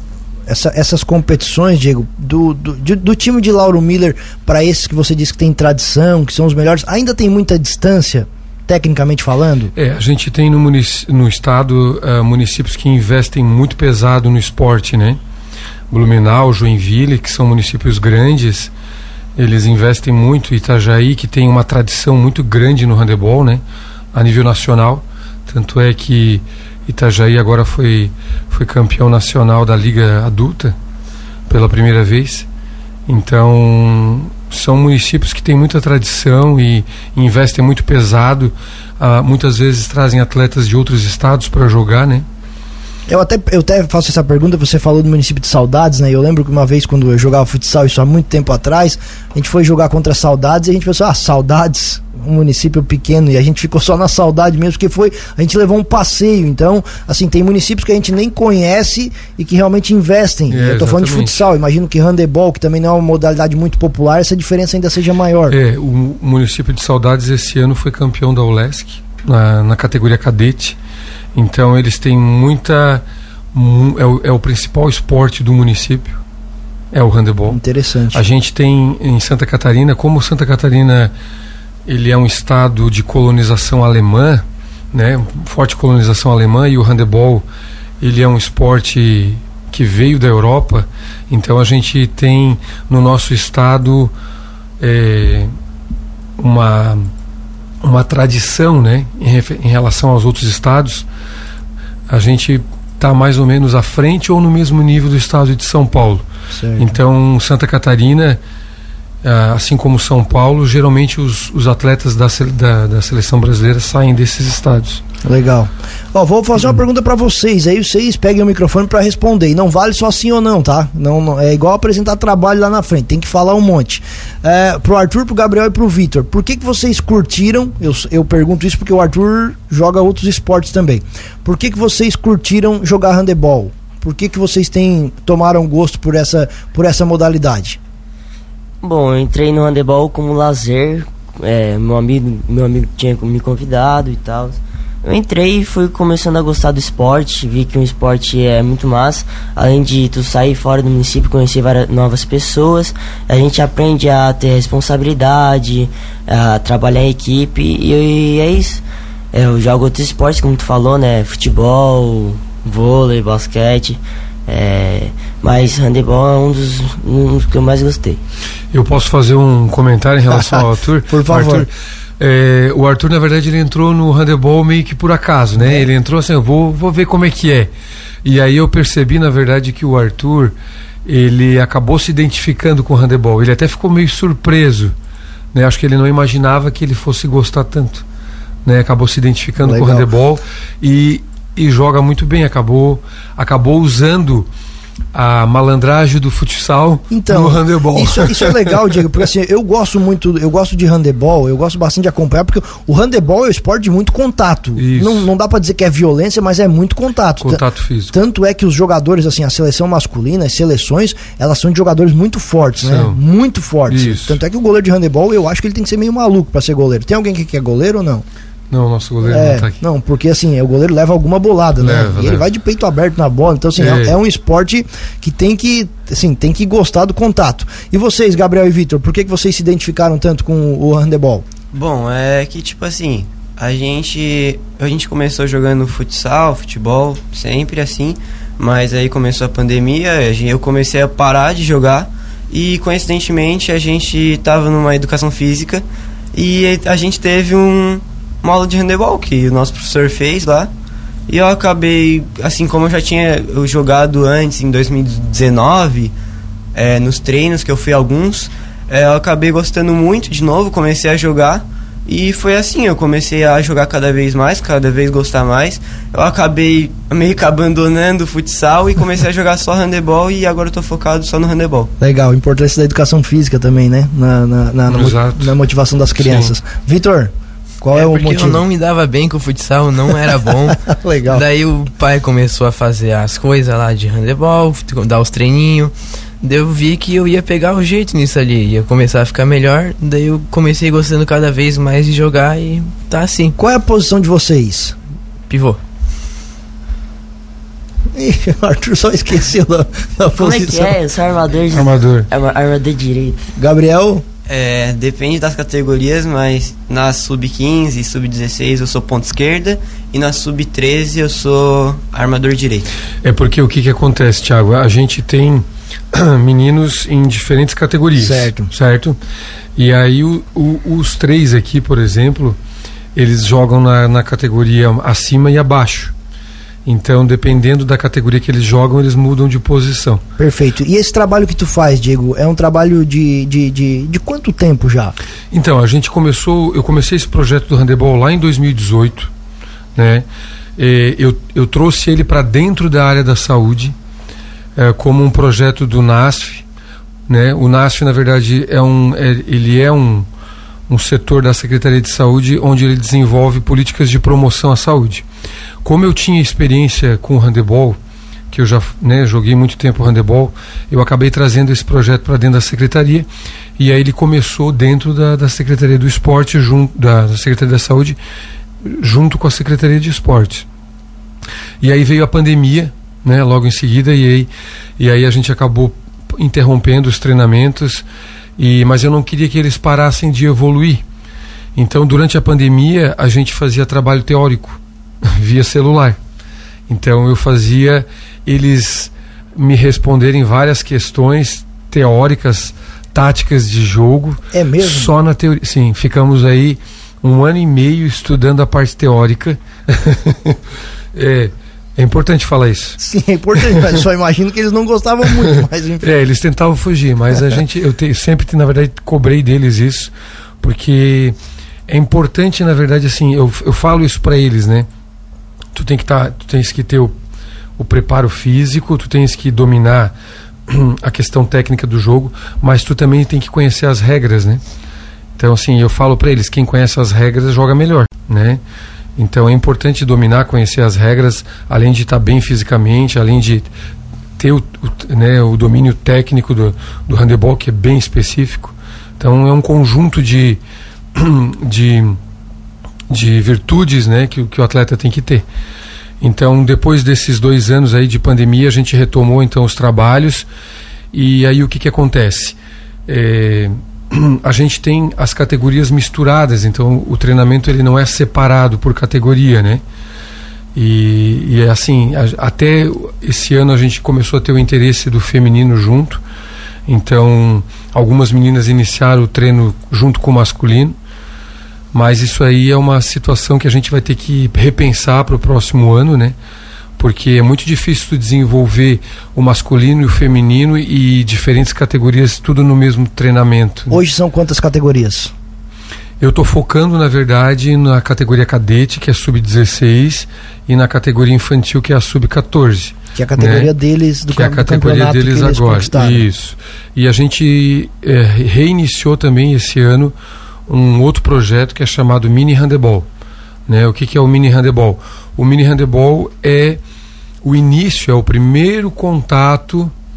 essa, essas competições, Diego, do, do, do, time de Lauro Miller para esses que você disse que tem tradição, que são os melhores, ainda tem muita distância, tecnicamente falando? É, a gente tem no, no estado uh, municípios que investem muito pesado no esporte, né? Blumenau, Joinville, que são municípios grandes, eles investem muito. Itajaí, que tem uma tradição muito grande no handebol, né? A nível nacional. Tanto é que Itajaí agora foi, foi campeão nacional da Liga Adulta pela primeira vez. Então, são municípios que têm muita tradição e, investem muito pesado. Uh, muitas vezes trazem atletas de outros estados para jogar, né? Eu até, eu até faço essa pergunta, você falou do município de Saudades, né? Eu lembro que uma vez quando eu jogava futsal, isso há muito tempo atrás, a gente foi jogar contra Saudades e a gente pensou, ah, Saudades, um município pequeno, e a gente ficou só na saudade mesmo, porque foi, a gente levou um passeio, então, assim, tem municípios que a gente nem conhece e que realmente investem. É, eu tô falando de futsal, imagino que handebol, que também não é uma modalidade muito popular, essa diferença ainda seja maior. É, o município de Saudades esse ano foi campeão da ULESC, na, na categoria cadete, então eles têm muita. É o, é o principal esporte do município. É o handebol. Interessante. A gente tem em Santa Catarina, como Santa Catarina ele é um estado de colonização alemã, né, forte colonização alemã e o handebol ele é um esporte que veio da Europa, então a gente tem no nosso estado é, uma, uma tradição né, em, em relação aos outros estados. A gente está mais ou menos à frente ou no mesmo nível do estado de São Paulo. Certo. Então, Santa Catarina, assim como São Paulo, geralmente os, os atletas da, da, da seleção brasileira saem desses estados. Legal. Ó, vou fazer uma pergunta para vocês, aí vocês peguem o microfone para responder. E não vale só sim ou não, tá? Não, não, é igual apresentar trabalho lá na frente, tem que falar um monte. É, pro Arthur, pro Gabriel e pro Vitor, por que, que vocês curtiram? Eu, eu pergunto isso porque o Arthur joga outros esportes também. Por que, que vocês curtiram jogar handebol? Por que, que vocês têm, tomaram gosto por essa, por essa modalidade? Bom, eu entrei no handebol como lazer. É, meu amigo, meu amigo tinha me convidado e tal. Eu entrei e fui começando a gostar do esporte, vi que o esporte é muito massa. Além de tu sair fora do município, conhecer várias novas pessoas, a gente aprende a ter responsabilidade, a trabalhar em equipe e, e é isso. É, eu jogo outros esportes, como tu falou, né? Futebol, vôlei, basquete. É, mas handebol é um dos, um dos que eu mais gostei. Eu posso fazer um comentário em relação ao Arthur? Por favor. Arthur, é, o Arthur, na verdade, ele entrou no handebol meio que por acaso, né? É. Ele entrou assim, vou, vou ver como é que é. E aí eu percebi, na verdade, que o Arthur, ele acabou se identificando com o handebol. Ele até ficou meio surpreso, né? Acho que ele não imaginava que ele fosse gostar tanto. Né? Acabou se identificando Legal. com o handebol e, e joga muito bem. Acabou, acabou usando a malandragem do futsal então, no handebol. Isso, isso é legal, Diego, porque assim, eu gosto muito, eu gosto de handebol, eu gosto bastante de acompanhar, porque o handebol é um esporte de muito contato. Isso. Não, não dá para dizer que é violência, mas é muito contato. Contato físico. Tanto é que os jogadores, assim, a seleção masculina, as seleções, elas são de jogadores muito fortes, né? são. né? Muito fortes. Isso. Tanto é que o goleiro de handebol, eu acho que ele tem que ser meio maluco para ser goleiro. Tem alguém que é goleiro ou não? Não, nosso goleiro é, não tá aqui. Não, porque assim, o goleiro leva alguma bolada, né? leva, né? E leva. ele vai de peito aberto na bola. Então, assim, é. é. um esporte que tem que, assim, tem que gostar do contato. E vocês, Gabriel e Vitor, por que, que vocês se identificaram tanto com o handebol? Bom, é que, tipo assim, a gente, a gente começou jogando futsal, futebol, sempre assim. Mas aí começou a pandemia, eu comecei a parar de jogar. E coincidentemente a gente tava numa educação física e a gente teve um, uma aula de handebol que o nosso professor fez lá. E eu acabei, assim como eu já tinha jogado antes, em 2019, é, nos treinos que eu fui alguns, é, eu acabei gostando muito de novo, comecei a jogar. E foi assim, eu comecei a jogar cada vez mais, cada vez gostar mais. Eu acabei meio que abandonando o futsal e comecei a jogar só handebol e agora eu tô focado só no handebol. Legal, importância da educação física também, né? Na, na, na, na, na motivação das crianças. Vitor, qual é, é o porque motivo? eu não me dava bem com o futsal, não era bom. Legal. Daí o pai começou a fazer as coisas lá de handebol, dar os treininhos. Daí eu vi que eu ia pegar o jeito nisso ali, ia começar a ficar melhor. Daí eu comecei gostando cada vez mais de jogar e tá assim. Qual é a posição de vocês? Pivô. Ih, o Arthur só esqueceu da, da Como posição. Como é que é? Eu sou armador. Armador. Armador direito. Gabriel? É, depende das categorias, mas na sub-15 e sub-16 eu sou ponta esquerda e na sub-13 eu sou armador direito. É porque o que, que acontece, Thiago? A gente tem meninos em diferentes categorias. Certo. Certo? E aí o, o, os três aqui, por exemplo, eles jogam na, na categoria acima e abaixo. Então, dependendo da categoria que eles jogam, eles mudam de posição. Perfeito. E esse trabalho que tu faz, Diego, é um trabalho de, de, de, de quanto tempo já? Então, a gente começou, eu comecei esse projeto do handebol lá em 2018, né? eu, eu trouxe ele para dentro da área da saúde, é, como um projeto do NASF, né? O NASF, na verdade, é um, é, ele é um, um setor da Secretaria de Saúde onde ele desenvolve políticas de promoção à saúde. Como eu tinha experiência com o handebol, que eu já né, joguei muito tempo handebol, eu acabei trazendo esse projeto para dentro da secretaria e aí ele começou dentro da, da Secretaria do Esporte, junto, da, da Secretaria da Saúde, junto com a Secretaria de Esporte. E aí veio a pandemia, né, logo em seguida, e aí, e aí a gente acabou interrompendo os treinamentos, e, mas eu não queria que eles parassem de evoluir. Então, durante a pandemia, a gente fazia trabalho teórico via celular. Então eu fazia eles me responderem várias questões teóricas, táticas de jogo. É mesmo? Só na teoria. Sim, ficamos aí um ano e meio estudando a parte teórica. é, é importante falar isso. Sim, é importante, mas só imagino que eles não gostavam muito, mas enfim. É, eles tentavam fugir, mas a gente, eu te, sempre, na verdade, cobrei deles isso, porque é importante, na verdade, assim, eu, eu falo isso para eles, né? Tu tem que tá, tu tens que ter o, o preparo físico, tu tens que dominar a questão técnica do jogo, mas tu também tem que conhecer as regras, né? Então, assim, eu falo para eles, quem conhece as regras joga melhor, né? Então é importante dominar, conhecer as regras, além de estar bem fisicamente, além de ter o, o, né, o domínio técnico do, do handebol, que é bem específico. Então é um conjunto de, de, de virtudes né, que, que o atleta tem que ter. Então, depois desses dois anos aí de pandemia, a gente retomou então os trabalhos e aí o que, que acontece? É, a gente tem as categorias misturadas, então o treinamento ele não é separado por categoria, né? E, e é assim, a, até esse ano a gente começou a ter o interesse do feminino junto, então algumas meninas iniciaram o treino junto com o masculino, mas isso aí é uma situação que a gente vai ter que repensar para o próximo ano, né? Porque é muito difícil desenvolver o masculino e o feminino e diferentes categorias tudo no mesmo treinamento. Né? Hoje são quantas categorias? Eu estou focando, na verdade, na categoria cadete, que é sub-16, e na categoria infantil, que é a sub-14. Que é a categoria né? deles do Que é a categoria deles agora. Isso. E a gente é, reiniciou também esse ano um outro projeto que é chamado Mini Handebol. Né? O que, que é o Mini Handebol? O Mini Handebol é o início, é o primeiro contato